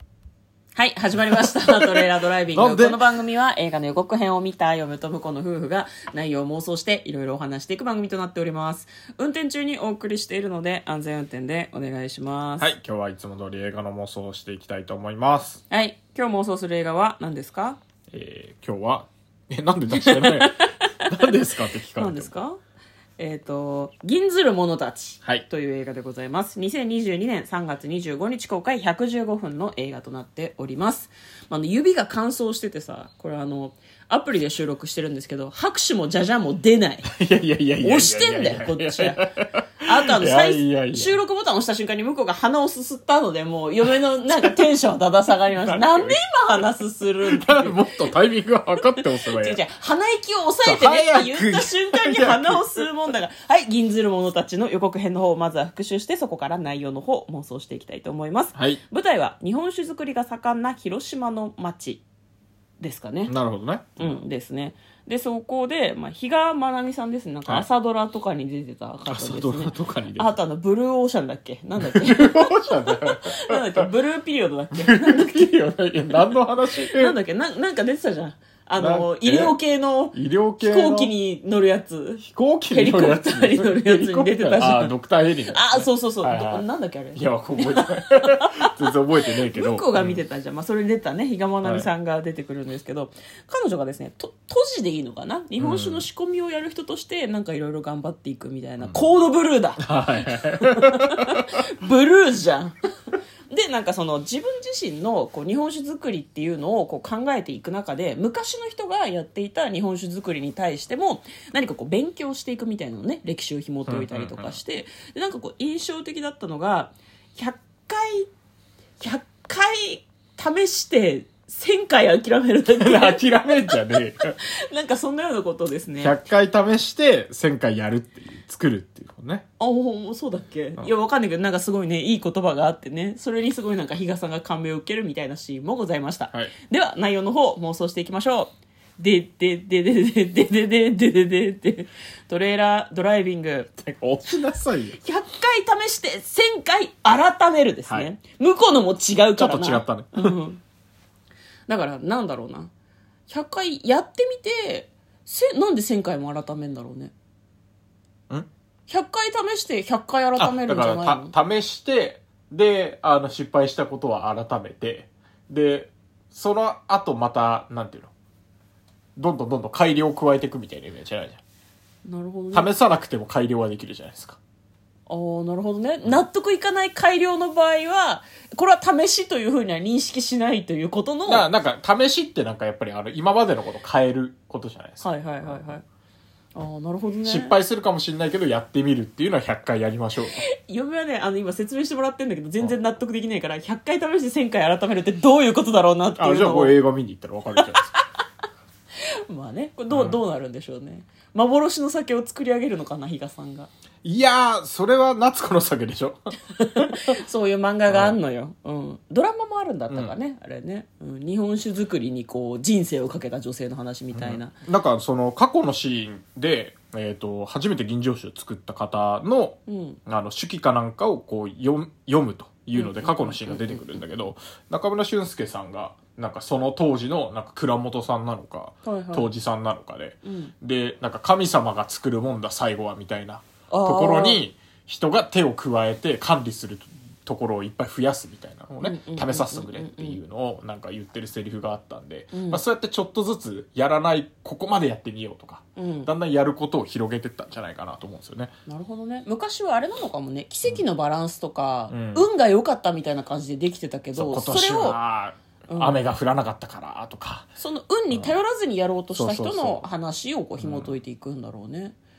はい、始まりま した。トレーラードライビンなんグ。でこの番組は映画の予告編を見た嫁と婿の夫婦が内容を妄想していろいろお話していく番組となっております。運転中にお送りしているので安全運転でお願いします。はい、今日はいつも通り映画の妄想をしていきたいと思います。はい。今日妄想する映画は何ですかえー、今日は、え、なんで出して ない何ですかって聞かれても何ですかえっ、と「銀ずる者たちはい」という映画でございます、2022年3月25日公開115分の映画となっております、まあ、あの指が乾燥しててさこれあのアプリで収録してるんですけど拍手もじゃじゃも出ない いやいやいやいやいやいやいや。押してんだよこっちはあとあのいや再いやいや収録ボタン押した瞬間に向こうが鼻をすすったのでもう嫁のなんかテンションだだ下がりま したなんで今鼻すするんだもっとタイミングを測って押せばい違うい違。う鼻息を抑えてねって言ったそう瞬間に早く鼻を吸うもんだからはい銀ずる者たちの予告編の方をまずは復習してそこから内容の方を妄想していきたいと思います、はい。舞台は日本酒造りが盛んな広島の町ですかねなるほどね。うんですねでそこで、まあ、比嘉愛未さんですねなんかはい朝ドラとかに出てた方です朝ね、ドラとかに出てあとあのブルーオーシャンだっけなん だっけそうじゃないなんだっけブルーピリオドだっけいいよねいや何の 話なんだっけななんか出てたじゃんあのなん医療系の医療飛系の行機に乗るやつ飛行機に乗るやつヘリコプターに乗るやつに出てたじゃんヘリコプターあードクターヘリのやつねあそうそうそう、はいはいどなんだっけあれいや覚 えてない全然覚えてないけど向こうが見てたじゃん、まあ、それに出たね比嘉愛未さんが出てくるんですけど、彼女がですねと都市でいいのかな日本酒の仕込みをやる人としてなんかいろいろ頑張っていくみたいな、コードブルーだはいブルーじゃん でなんかその自分自身のこう日本酒作りっていうのをこう考えていく中で昔の人がやっていた日本酒作りに対しても何かこう勉強していくみたいなのね歴史を紐解いたりとかしてでなんかこう印象的だったのが100回100回試して1000回諦めるだけ 諦めんじゃねえよなんかそんなようなことをですね100回試して1000回やるっていう作るっていうことねあおおそうだっけいやわかんないけどなんかすごいねいい言葉があってねそれにすごいなんか比嘉さんが感銘を受けるみたいなシーンもございました、 はいでは内容の方妄想していきましょうででででででででででででトレーラードライビング押しなさいよ100回試して1000回改めるですね、はい向こうのも違うちょかっらとな違ったねうんだからなんだろうな100回やってみてせなんで1000回も改めんだろうねん100回試して100回改めるんじゃないのた試してであの失敗したことは改めてでその後またなんていうのどんどんどんどん改良を加えていくみたいなイメージじゃないじなるほどねゃん試さなくても改良はできるじゃないですかああなるほどね納得いかない改良の場合はこれは試しというふうには認識しないということのだからなんか試しってなんかやっぱりあの今までのこと変えることじゃないですか、はいはいはいはいああなるほどね失敗するかもしれないけどやってみるっていうのは100回やりましょう嫁はねあの今説明してもらってるんだけど全然納得できないから100回試して1000回改めるってどういうことだろうなっていあうじゃあのこをれ映画見に行ったら分かるじゃないですかまあねこれどう,、どうなるんでしょうね幻の酒を作り上げるのかな比嘉さんがいやーそれは夏子の酒でしょ そういう漫画があんのよ、うん、ドラマもあるんだったかね、あれね、うん、日本酒作りにこう人生をかけた女性の話みたいな、なんかその過去のシーンで、えー、と初めて吟醸酒を作った方の,、んあの手記かなんかをこう読む読むというので過去のシーンが出てくるんだけど中村俊輔さんがなんかその当時のなんか蔵元さんなのか、はいはい当時さんなのかで、んでなんか神様が作るもんだ最後はみたいなあーところに人が手を加えて管理するところをいっぱい増やすみたいなのをねうんうんうんうん試させてくれっていうのをなんか言ってるセリフがあったんで、んまあ、そうやってちょっとずつやらないここまでやってみようとか、うんだんだんやることを広げてったんじゃないかなと思うんですよね。なるほどね昔はあれなのかもね奇跡のバランスとか、うん運が良かったみたいな感じでできてたけそうど今そ年れをはうん雨が降らなかったからとか、その運に頼らずにやろうとした人そうそうのそう話をこう紐解いていくんだろうね、